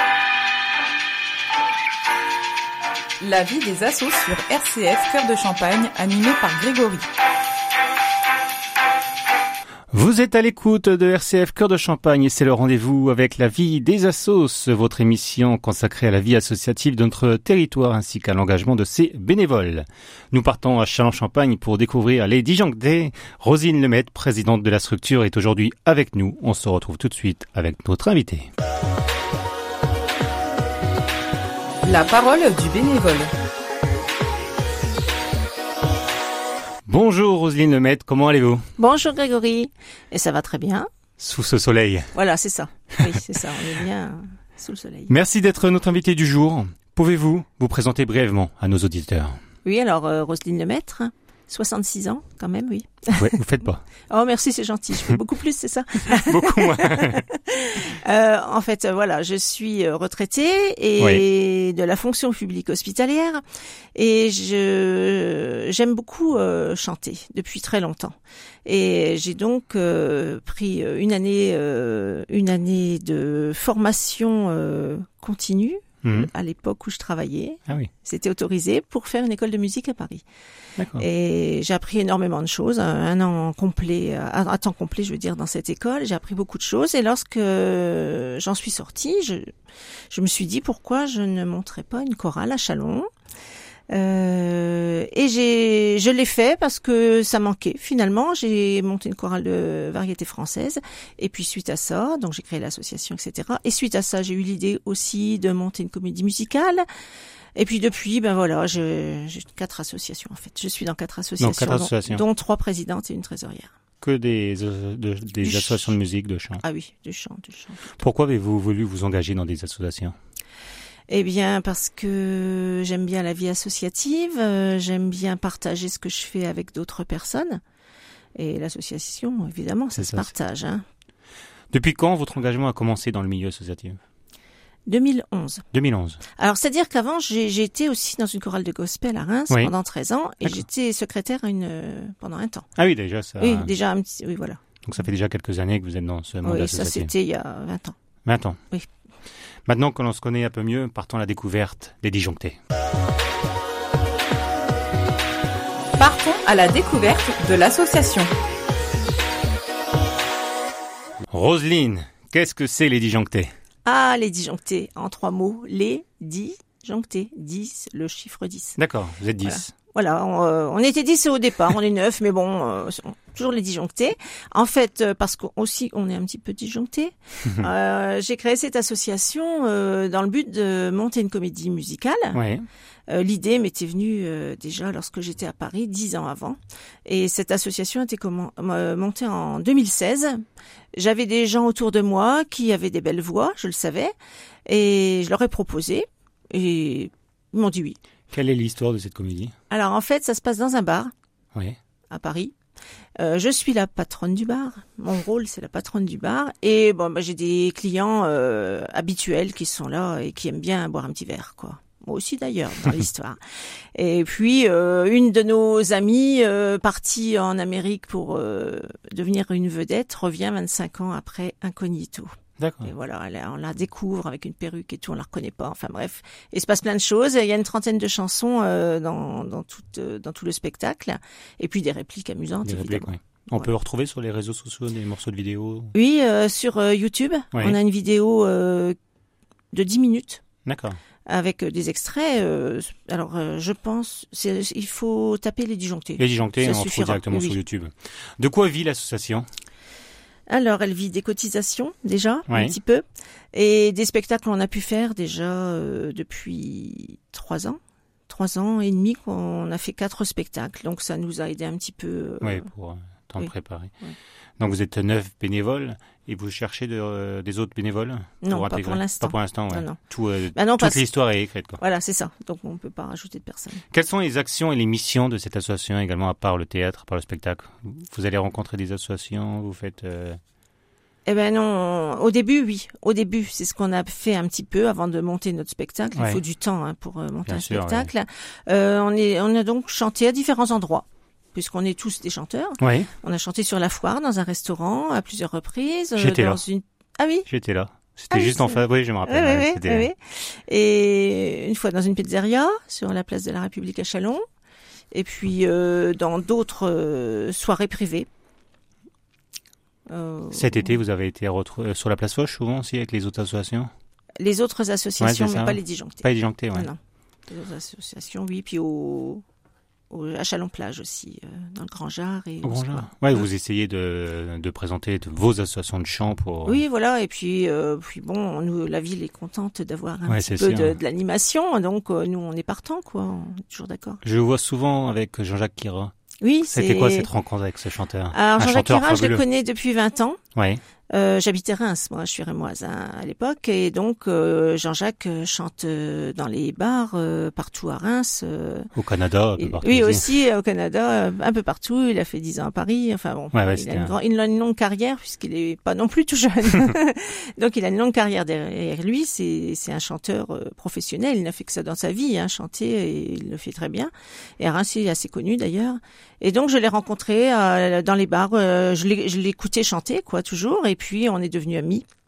La vie des assos sur RCF Cœur de Champagne, animée par Grégory. Vous êtes à l'écoute de RCF Cœur de Champagne et c'est le rendez-vous avec la vie des assos, votre émission consacrée à la vie associative de notre territoire ainsi qu'à l'engagement de ses bénévoles. Nous partons à Châlons-Champagne pour découvrir les Dijonctais. Rosine Lemaitre, présidente de la structure, est aujourd'hui avec nous. On se retrouve tout de suite avec notre invité. La parole du bénévole. Bonjour Roselyne Lemaitre, comment allez-vous Bonjour Grégory, et ça va très bien. Sous ce soleil. Voilà, c'est ça. Oui, c'est ça, on est bien sous le soleil. Merci d'être notre invité du jour. Pouvez-vous vous présenter brièvement à nos auditeurs Oui, alors euh, Roselyne Lemaître, 66 ans quand même, oui. Ouais, vous faites pas. Oh merci, c'est gentil, je fais beaucoup plus, c'est ça Beaucoup moins. Euh, en fait, euh, voilà, je suis euh, retraitée et de la fonction publique hospitalière et je j'aime beaucoup euh, chanter depuis très longtemps. Et j'ai donc euh, pris euh, une année euh, une année de formation euh, continue Mhm. à l'époque où je travaillais. Ah oui, C'était autorisé pour faire une école de musique à Paris. d'accord. Et j'ai appris énormément de choses, euh, un an complet, euh, à, à temps complet, je veux dire, dans cette école. J'ai appris beaucoup de choses. Et lorsque j'en suis sortie, je, je me suis dit pourquoi je ne monterais pas une chorale à Chalon. Euh, et j'ai, je l'ai fait parce que ça manquait. Finalement, j'ai monté une chorale de variété française. Et puis suite à ça, donc j'ai créé l'association, etc. Et suite à ça, j'ai eu l'idée aussi de monter une comédie musicale. Et puis depuis, ben voilà, je- j'ai quatre associations en fait. Je suis dans quatre associations, quatre dont- associations. dont trois présidentes et une trésorière. Que des, euh, de- des Du ch- associations de musique, de chant. Ah oui, du chant, du chant. Pourquoi avez-vous voulu vous engager dans des associations Eh bien, parce que j'aime bien la vie associative, euh, j'aime bien partager ce que je fais avec d'autres personnes. Et l'association, évidemment, ça C'est se ça, partage. Hein. Depuis quand votre engagement a commencé dans le milieu associatif 2011. 2011. Alors, c'est-à-dire qu'avant, j'ai j'ai été aussi dans une chorale de gospel à Reims Oui. pendant 13 ans et D'accord. j'étais secrétaire à une, euh, pendant un temps. Ah oui, déjà, ça, Oui, déjà un petit... Oui, voilà. donc ça fait déjà quelques années que vous êtes dans ce monde Oui, ça, associatif. c'était il y a 20 ans. 20 ans. Oui. Maintenant que l'on se connaît un peu mieux, partons à la découverte des disjonctés. Partons à la découverte de l'association. Roselyne, qu'est-ce que c'est les disjonctés Ah, les disjonctés, en trois mots. Les disjonctés. 10, le chiffre 10. D'accord, vous êtes 10. Voilà, on, euh, on était 10 au départ, on est 9, mais bon, euh, on- toujours les disjonctés. En fait, euh, parce qu'on aussi on est un petit peu disjonctés, euh, j'ai créé cette association euh, dans le but de monter une comédie musicale. Ouais. Euh, L'idée m'était venue euh, déjà lorsque j'étais à Paris, 10 ans avant. Et cette association a été commen- euh, montée en 2016. J'avais des gens autour de moi qui avaient des belles voix, je le savais, et je leur ai proposé, et ils m'ont dit oui. Quelle est l'histoire de cette comédie Alors en fait, ça se passe dans un bar Oui. à Paris. Euh, je suis la patronne du bar. Mon rôle, c'est la patronne du bar. Et bon, bah, j'ai des clients euh, habituels qui sont là et qui aiment bien boire un petit verre, quoi. Moi aussi d'ailleurs dans l'histoire. Et puis euh, une de nos amies euh, partie en Amérique pour euh, devenir une vedette revient 25 ans après incognito. D'accord. Et voilà, elle- on la découvre avec une perruque et tout, on la reconnaît pas. Enfin bref, il se passe plein de choses. Il y a une trentaine de chansons euh, dans, dans, tout, euh, dans tout le spectacle, et puis des répliques amusantes. Des évidemment. répliques, oui. On peut retrouver sur les réseaux sociaux des morceaux de vidéos. Oui, euh, sur euh, YouTube, Oui. on a une vidéo euh, de 10 minutes D'accord. avec euh, des extraits. euh, alors, euh, je pense, c'est- il faut taper les disjonctés. Les disjonctés, Ça on retrouve suffira, directement oui, sur oui. YouTube. De quoi vit l'association Alors, elle vit des cotisations déjà, Ouais. un petit peu, et des spectacles qu'on a pu faire déjà euh, depuis trois ans. Trois ans et demi qu'on a fait quatre spectacles, donc ça nous a aidé un petit peu. euh, Oui, pour euh, t'en oui. préparer. Oui. Donc vous êtes neuf bénévoles et vous cherchez de, euh, des autres bénévoles Non, pas intégrer pour l'instant. Pas pour l'instant, ouais. Non, non. Tout, euh, Bah non, toute parce- l'histoire est écrite. Quoi. Voilà, c'est ça. Donc on peut pas rajouter de personnes. Quelles sont les actions et les missions de cette association également, à part le théâtre, à part le spectacle Vous allez rencontrer des associations, vous faites... euh, Eh ben non, au début oui, au début c'est ce qu'on a fait un petit peu avant de monter notre spectacle. Ouais. Il faut du temps hein, pour euh, monter Bien un sûr, spectacle. Euh, on est, on a donc chanté à différents endroits. puisqu'on est tous des chanteurs. Oui, On a chanté sur la foire, dans un restaurant, à plusieurs reprises. euh, J'étais là. dans Une... Ah oui j'étais là. C'était Ah oui, juste en c'est- face. Oui, je me rappelle. oui, ouais, oui, c'était- oui, oui. Et une fois dans une pizzeria sur la place de la République à Chalon, et puis euh, dans d'autres euh, soirées privées. Euh, Cet été, vous avez été retrou- euh, sur la place Foch souvent aussi avec les autres associations Les autres associations, Ouais, c'est ça. mais pas les disjonctés. Pas disjoncté, ouais. Non, non. Les autres associations, oui, puis au, au- à Chalon-Plage aussi, euh, dans le Grand Jard. Et Au au Grand Square. Jard. Ouais, vous essayez de, de présenter de- vos associations de chant pour. Oui, voilà. Et puis, euh, puis bon, nous, la ville est contente d'avoir un Ouais, c'est petit peu sûr. de, de l'animation. Donc, euh, nous, on est partant, quoi. On est toujours d'accord. Je vous vois souvent avec Jean-Jacques Kira. Oui, C'était c'est- quoi cette rencontre avec ce chanteur Alors, Un Jean-Jacques chanteur Guérin, je le fabuleux. connais depuis 20 ans. Ouais. Euh, J'habitais Reims, moi, je suis rémoise hein, à l'époque. Et donc, euh, Jean-Jacques euh, chante euh, dans les bars, euh, partout à Reims. euh, Au Canada, un peu et- partout oui, aussi euh, au Canada, euh, un peu partout. Il a fait 10 ans à Paris. Enfin bon, Ouais, ouais, il, c'était a une un- grand- il a une longue carrière puisqu'il est pas non plus tout jeune. donc il a une longue carrière derrière lui. C'est c'est un chanteur euh, professionnel. Il n'a fait que ça dans sa vie, hein, chanter, et il le fait très bien. Et à Reims, il est assez connu d'ailleurs. Et donc je l'ai rencontré euh, dans les bars. euh, je l'ai- je l'écoutais chanter, quoi, toujours. Et puis on est devenus amis.